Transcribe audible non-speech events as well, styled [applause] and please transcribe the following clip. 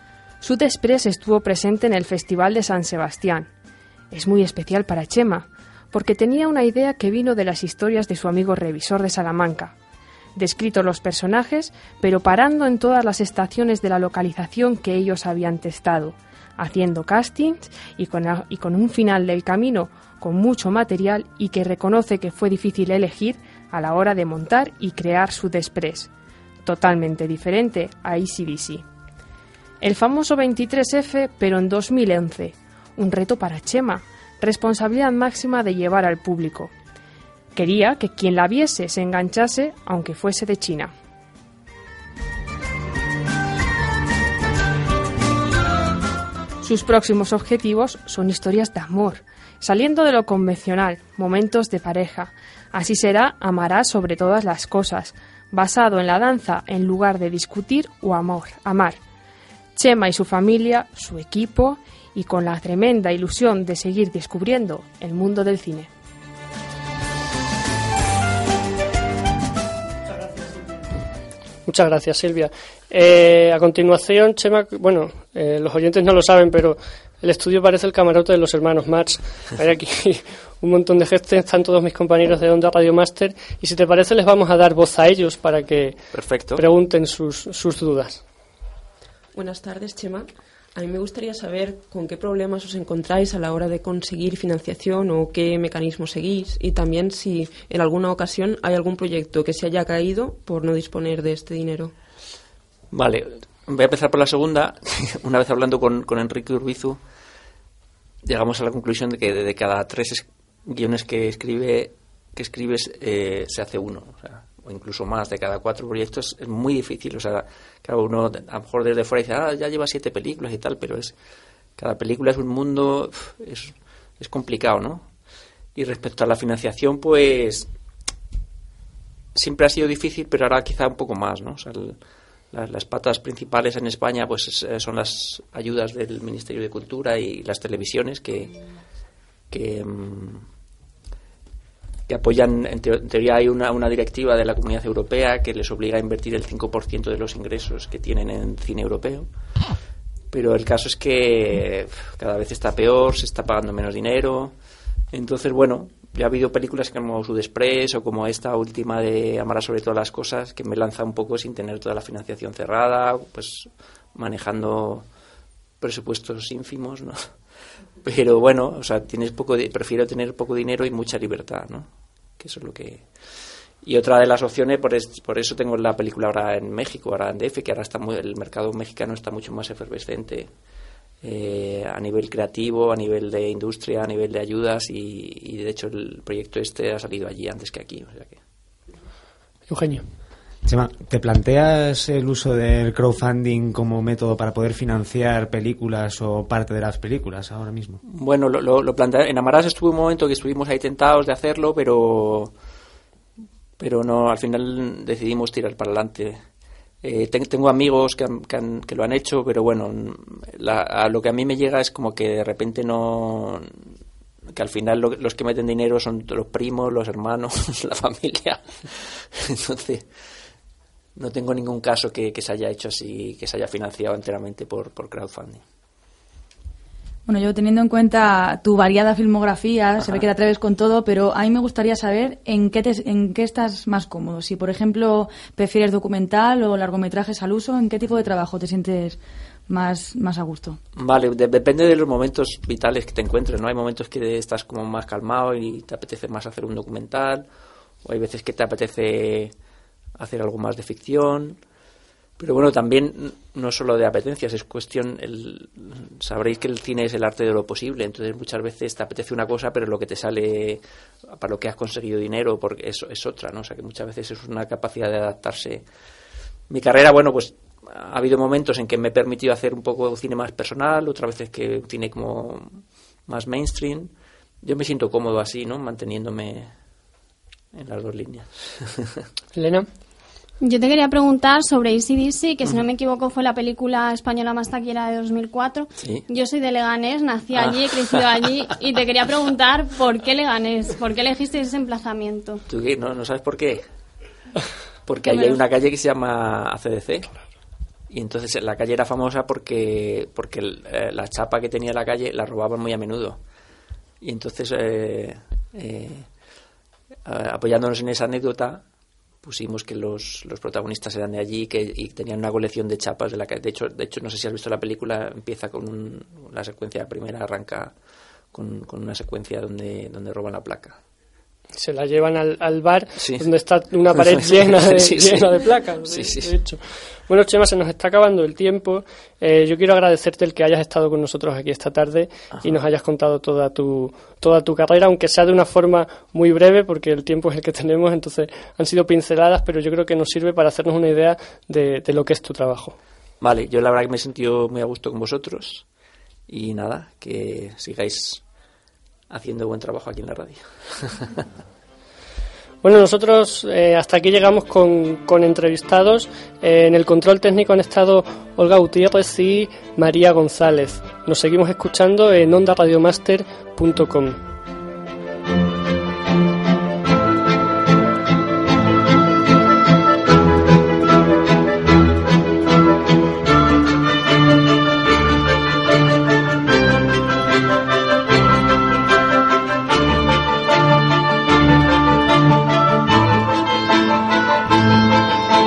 Sud Express estuvo presente en el Festival de San Sebastián. Es muy especial para Chema, porque tenía una idea que vino de las historias de su amigo revisor de Salamanca. Descrito los personajes, pero parando en todas las estaciones de la localización que ellos habían testado, haciendo castings y con, un final del camino con mucho material y que reconoce que fue difícil elegir a la hora de montar y crear Sud Express, totalmente diferente a ACDC. El famoso 23F, pero en 2011, un reto para Chema, responsabilidad máxima de llevar al público. Quería que quien la viese se enganchase, aunque fuese de China. Sus próximos objetivos son historias de amor, saliendo de lo convencional, momentos de pareja. Así será Amará sobre todas las cosas, basado en la danza en lugar de discutir o amor, amar. Chema y su familia, su equipo y con la tremenda ilusión de seguir descubriendo el mundo del cine. Muchas gracias, Silvia. Eh, a continuación, Chema, bueno, eh, los oyentes no lo saben, pero el estudio parece el camarote de los hermanos Marx. Hay aquí [laughs] un montón de gente, están todos mis compañeros de Onda Radio Master, y si te parece, les vamos a dar voz a ellos para que Perfecto. pregunten sus, sus dudas. Buenas tardes, Chema. A mí me gustaría saber con qué problemas os encontráis a la hora de conseguir financiación o qué mecanismos seguís y también si en alguna ocasión hay algún proyecto que se haya caído por no disponer de este dinero. Vale, voy a empezar por la segunda. [laughs] Una vez hablando con, con Enrique Urbizu, llegamos a la conclusión de que de cada tres guiones que escribe, que escribes eh, se hace uno, o, incluso más de cada cuatro proyectos, es muy difícil. O sea, claro, uno a lo mejor desde fuera dice, ah, ya lleva siete películas y tal, pero es cada película es un mundo, es, es complicado, ¿no? Y respecto a la financiación, pues siempre ha sido difícil, pero ahora quizá un poco más, ¿no? O sea, las, patas principales en España pues son las ayudas del Ministerio de Cultura y las televisiones que, que, mm, apoyan, en, teoría hay una, una, directiva de la Comunidad Europea que les obliga a invertir el 5% de los ingresos que tienen en cine europeo. Pero el caso es que cada vez está peor, se está pagando menos dinero. Entonces, bueno, ya ha habido películas como Sud Express o como esta última de Amar sobre todas las cosas que me lanza un poco sin tener toda la financiación cerrada, pues manejando presupuestos ínfimos, ¿no? [laughs] Pero bueno, o sea, tienes poco prefiero tener poco dinero y mucha libertad, ¿no? Que eso es lo que y otra de las opciones, por, por eso tengo la película ahora en México, ahora en DF, que ahora está muy, el mercado mexicano está mucho más efervescente eh, a nivel creativo, a nivel de industria, a nivel de ayudas y, de hecho el proyecto este ha salido allí antes que aquí. O sea que... Eugenio. Chema, ¿te planteas el uso del crowdfunding como método para poder financiar películas o parte de las películas ahora mismo? Bueno, lo, lo, En Amaras estuvo un momento que estuvimos ahí tentados de hacerlo, pero, pero no, al final decidimos tirar para adelante eh, tengo amigos que, que, lo han hecho, pero bueno, a lo que a mí me llega es como que de repente no. que al final los que meten dinero son los primos, los hermanos, [laughs] la familia. [laughs] Entonces, no tengo ningún caso que, que, se haya hecho así, que se haya financiado enteramente por crowdfunding. Bueno, yo teniendo en cuenta tu variada filmografía, se ve que te atreves con todo, pero a mí me gustaría saber en qué, en qué estás más cómodo. Si, por ejemplo, prefieres documental o largometrajes al uso, ¿en qué tipo de trabajo te sientes más, más a gusto? Vale, depende de los momentos vitales que te encuentres, ¿no? Hay momentos que estás como más calmado y te apetece más hacer un documental, o hay veces que te apetece hacer algo más de ficción. Pero bueno, también no solo de apetencias, es cuestión, el, sabréis que el cine es el arte de lo posible, entonces muchas veces te apetece una cosa, pero lo que te sale, para lo que has conseguido dinero, porque eso es otra, ¿no? O sea que muchas veces es una capacidad de adaptarse. Mi carrera, bueno, pues ha habido momentos en que me he permitido hacer un poco cine más personal, otras veces que cine como más mainstream. Yo me siento cómodo así, ¿no? Manteniéndome en las dos líneas. [laughs] Elena. Yo te quería preguntar sobre ACDC, que si no me equivoco fue la película española más taquera de 2004. Yo soy de Leganés, nací ah. allí, he crecido allí [laughs] y te quería preguntar por qué Leganés, por qué elegiste ese emplazamiento. ¿Tú qué? ¿No, ¿No sabes por qué? Porque [laughs] hay una calle que se llama ACDC. Y entonces la calle era famosa porque, porque eh, la chapa que tenía la calle la robaban muy a menudo. Y entonces, eh, eh, apoyándonos en esa anécdota, pusimos que los, los protagonistas eran de allí que, y tenían una colección de chapas de la que de hecho de hecho no sé si has visto la película empieza con la secuencia primera arranca con, con, una secuencia donde donde roban la placa se la llevan al, al bar donde está una pared [laughs] llena de, llena de placas de, hecho. Bueno Chema se nos está acabando el tiempo. Eh, yo quiero agradecerte el que hayas estado con nosotros aquí esta tarde y nos hayas contado toda tu toda tu carrera aunque sea de una forma muy breve porque el tiempo es el que tenemos entonces han sido pinceladas pero yo creo que nos sirve para hacernos una idea de, de lo que es tu trabajo. Vale yo la verdad que me he sentido muy a gusto con vosotros y nada que sigáis haciendo buen trabajo aquí en la radio. [laughs] Bueno, nosotros eh, hasta aquí llegamos con, con entrevistados. Eh, en el control técnico han estado Olga Gutiérrez y María González. Nos seguimos escuchando en ondaradiomaster.com.